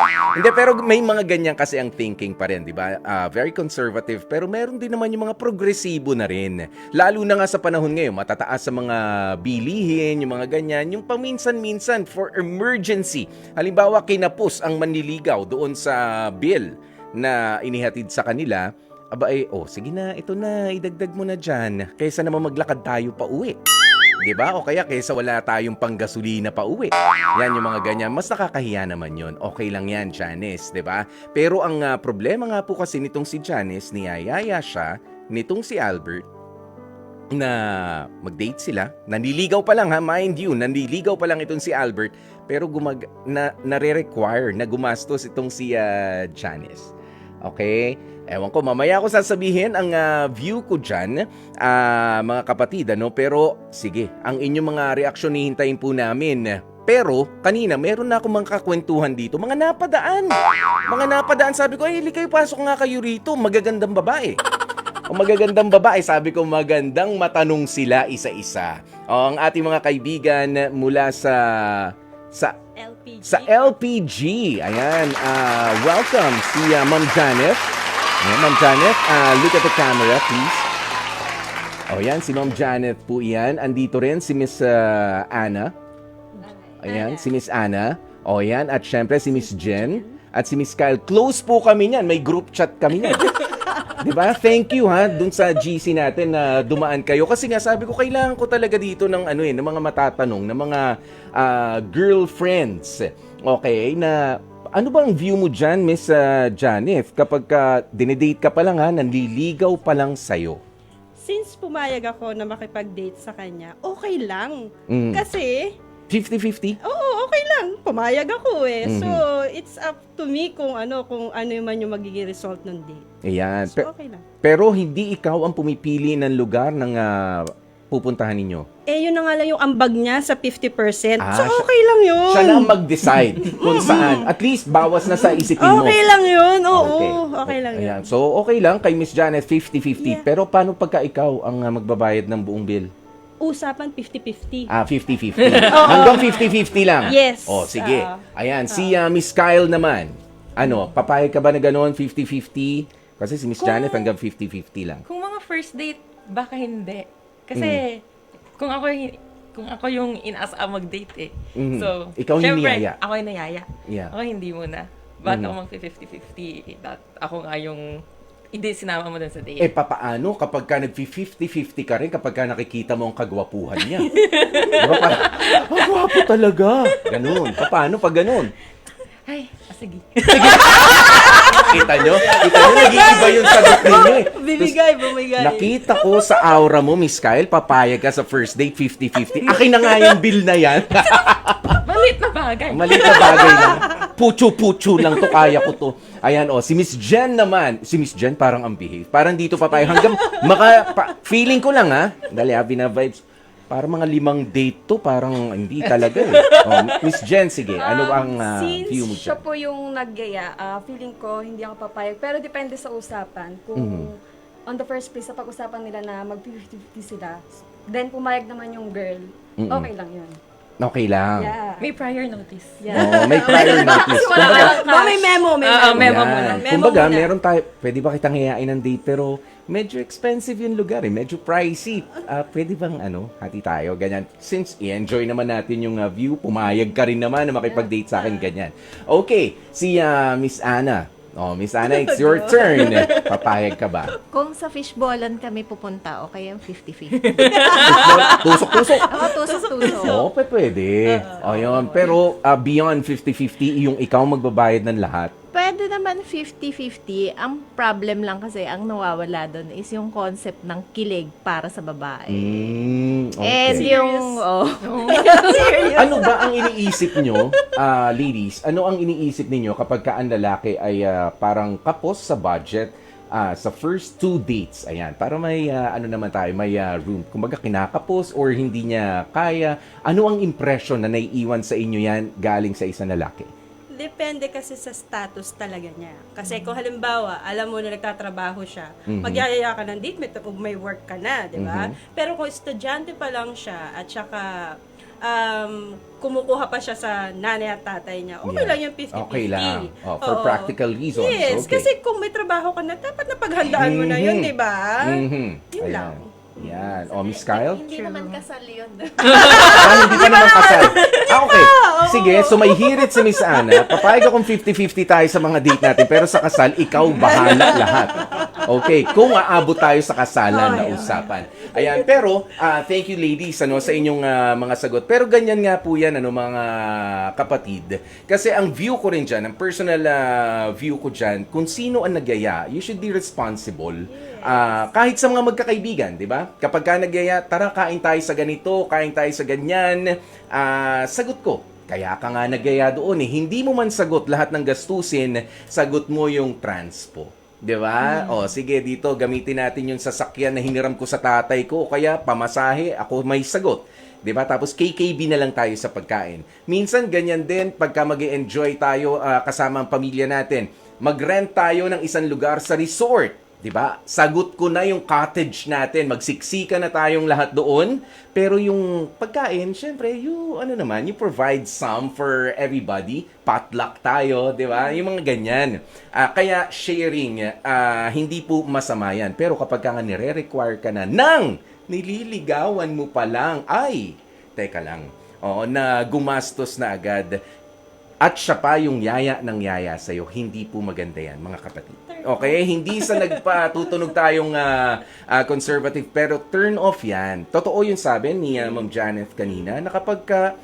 Hindi, pero may mga ganyan kasi ang thinking pa rin, di ba? Uh, very conservative, pero meron din naman yung mga progresibo na rin. Lalo na nga sa panahon ngayon, matataas sa mga bilihin, yung mga ganyan, yung paminsan-minsan for emergency. Halimbawa, kinapos ang manliligaw doon sa bill na inihatid sa kanila, aba eh, oh, sige na, ito na, idagdag mo na dyan, kaysa naman maglakad tayo pa uwi. 'Di ba? O kaya kaysa wala tayong panggasolina pa uwi. Yan yung mga ganyan. Mas nakakahiya naman 'yon. Okay lang 'yan, Janice, 'di ba? Pero ang uh, problema nga po kasi nitong si Janice, niyayaya siya nitong si Albert na mag-date sila. Nanliligaw pa lang ha, mind you, nanliligaw pa lang itong si Albert pero gumag na nare-require na gumastos itong si uh, Janice. Okay? Ewan ko, mamaya ko sasabihin ang ah, view ko dyan, ah, mga kapatid, ano? Pero, sige, ang inyong mga reaksyon hihintayin po namin. Pero, kanina, meron na akong mga kakwentuhan dito. Mga napadaan. Mga napadaan. Sabi ko, ay, hili kayo, pasok nga kayo rito. Magagandang babae. O magagandang babae, sabi ko magandang matanong sila isa-isa. O, ang ating mga kaibigan mula sa sa LPG. sa LPG. Ayan, ah, welcome si ah, Ma'am Janet. Ayan, Ma'am Janet, ah, look at the camera, please. O yan, si Ma'am Janet po yan. Andito rin si Miss ah, Anna. Ayan, si Miss Anna. O yan, at syempre si Miss Jen. At si Miss Kyle. Close po kami niyan. May group chat kami niyan. Di ba? Thank you ha dun sa GC natin na dumaan kayo kasi nga sabi ko kailangan ko talaga dito ng ano eh, ng mga matatanong, ng mga ah, girlfriends. Okay, na ano bang view mo diyan, Miss ah, Janeth, kapag ka dinedate ka pa lang ha, nanliligaw pa lang sa'yo? Since pumayag ako na makipag-date sa kanya, okay lang. Mm. Kasi, 50-50? oo, okay lang. Pumayag ako eh. Mhm. So, it's up to me kung ano, kung ano man yung magiging result ng date. Ayan. So, okay lang. pero hindi ikaw ang pumipili ng lugar ng ah, pupuntahan ninyo. Eh, yun na nga lang yung ambag niya sa 50%. Ah, so, siya- okay lang yun. Siya lang mag-decide kung saan. At least bawas na sa isipin mo. Okay lang yun. Oo, okay, lang yun. Ayan. So, okay lang kay Miss Janet, 50-50. Yeah. Pero paano pagka ikaw ang ah, magbabayad ng buong bill? Usapan 50-50. Ah, 50-50. Hanggang 50-50 lang. Yes. Oh, sige. Ah. Ayan, si ah, Miss Kyle naman. Ano, papayag ka ba na gano'n, 50-50? Kasi si Miss Kung- Janet hanggang 50-50 lang. Kung mga first date, baka hindi. Kasi, kung ako hi- kung ako yung inaasa mag-date eh. Mhm. So, Ikaw yung syempre, niyaya. ako yung niyaya. Yeah. Ako hindi muna. Mhm. ako mag 50-50? That, ako nga yung, hindi sinama mo dun sa date. Eh, papaano kapag ka nag-50-50 ka rin kapag ka nakikita mo ang kagwapuhan niya? Di ba? Parang, ang gwapo talaga. Ganun. Paano pag ganun? Ay, ah, sige. Kita nyo? Kita nyo, nag-iiba yung sagot ninyo eh. Bibigay, bumigay. Nakita ko sa aura mo, Miss Kyle, papayag ka sa first date 50-50. Akin na nga yung bill na yan. Malit na bagay. Maliit na bagay lang. Pucho-pucho lang to, kaya ko to. Ayan, oh, si Miss Jen naman. Si Miss Jen parang ang behave. Parang dito papayag. Hanggang, maka, pa- feeling ko lang ha. Dali, happy na vibes. Parang mga limang date to, parang hindi talaga eh. Oh, Miss Jen, sige, ano ang ah, Since view mo siya dyan? po yung nagyaya, ah, feeling ko hindi ako papayag. Pero depende sa usapan. Kung Mhm. on the first place, sa pag-usapan nila na mag-50-50 sila, then pumayag naman yung girl, okay lang yun. Okay lang. Yeah. May prior notice. Yeah. Oh, may prior notice. Kumbaga, Ba, may memo, may ah, memo. memo Yan. muna. Memo Kumbaga, muna. meron tayo, pwede ba kitang hiyain ng date pero medyo expensive yung lugar eh, medyo pricey. Ah, pwede bang ano, hati tayo, ganyan. Since i-enjoy naman natin yung ah, view, pumayag ka rin naman na makipag-date sa akin, ganyan. Okay, si ah, Miss Anna. Oh, Miss Anna, it's your turn. Papayag ka ba? Kung sa fishballan kami pupunta, o kaya yung 50-50. Tusok-tusok. Ako, tusok-tusok. Oo, pe, pwede. Ayun. Pero ah, beyond 50-50, yung ikaw magbabayad ng lahat. Pwede naman 50-50. Ang problem lang kasi, ang nawawala doon is yung concept ng kilig para sa babae. Mm, And okay. yung, oh, ano ba ang iniisip nyo, ah, ladies, ano ang iniisip ninyo kapag ka ang lalaki ay ah, parang kapos sa budget ah, sa first two dates? Ayan, para may ah, ano naman tayo, may ah, room. Kumbaga kinakapos or hindi niya kaya. Ano ang impression na naiiwan sa inyo yan galing sa isang lalaki? Depende kasi sa status talaga niya. Kasi kung halimbawa, alam mo na nagtatrabaho siya, Mhm. magyayaya ka ng date, may, may work ka na, di ba? Mhm. Pero kung estudyante pa lang siya, at saka um, kumukuha pa siya sa nanay at tatay niya, okay Yeah. lang yung 50-50. Okay lang. Oh, for Oo. practical reasons. Yes, okay. kasi kung may trabaho ka na, dapat napaghandaan mo na yun, Mhm. di ba? Mhm. Yun Ayan. lang. Yan. O, Miss Kyle? hindi naman kasal yun. Ah, hindi pa naman kasal. Ah, okay. Sige, so may hirit si Miss Ana. Papayag akong 50-50 tayo sa mga date natin. Pero sa kasal, ikaw bahala lahat. Okay, kung aabot tayo sa kasalan na usapan. Ayan, pero ah, thank you ladies ano, sa inyong ah, mga sagot. Pero ganyan nga po yan, ano, mga kapatid. Kasi ang view ko rin dyan, ang personal ah, view ko dyan, kung sino ang nagyaya, you should be responsible. Ah, kahit sa mga magkakaibigan, di ba? Kapag ka nagyaya, tara kain tayo sa ganito, kain tayo sa ganyan, ah, sagot ko, Kaya ka nga nagaya doon eh. Hindi mo man sagot lahat ng gastusin, sagot mo yung transpo. 'Di ba? O sige dito gamitin natin yung sasakyan na hiniram ko sa tatay ko o kaya pamasahe, ako may sagot. 'Di ba? Tapos KKB na lang tayo sa pagkain. Minsan ganyan din pagka mag enjoy tayo ah, kasama ang pamilya natin. Mag-rent tayo ng isang lugar sa resort. 'Di ba? Sagot ko na yung cottage natin. Magsiksika na tayong lahat doon. Pero yung pagkain, syempre, you ano naman, you provide some for everybody. Potluck tayo, 'di ba? Yung mga ganyan. Ah, kaya sharing, ah, hindi po masama yan. Pero kapag ka nga nire-require ka na ng nililigawan mo pa lang, ay, teka lang, oo, na gumastos na agad, at siya pa yung yaya ng yaya sa'yo, hindi po maganda yan, mga kapatid. Okay? Hindi sa nagpatutunog tayong ah, ah, conservative, pero turn off yan. Totoo yung sabi ni ah, Ma'am Janet kanina, na kapag ka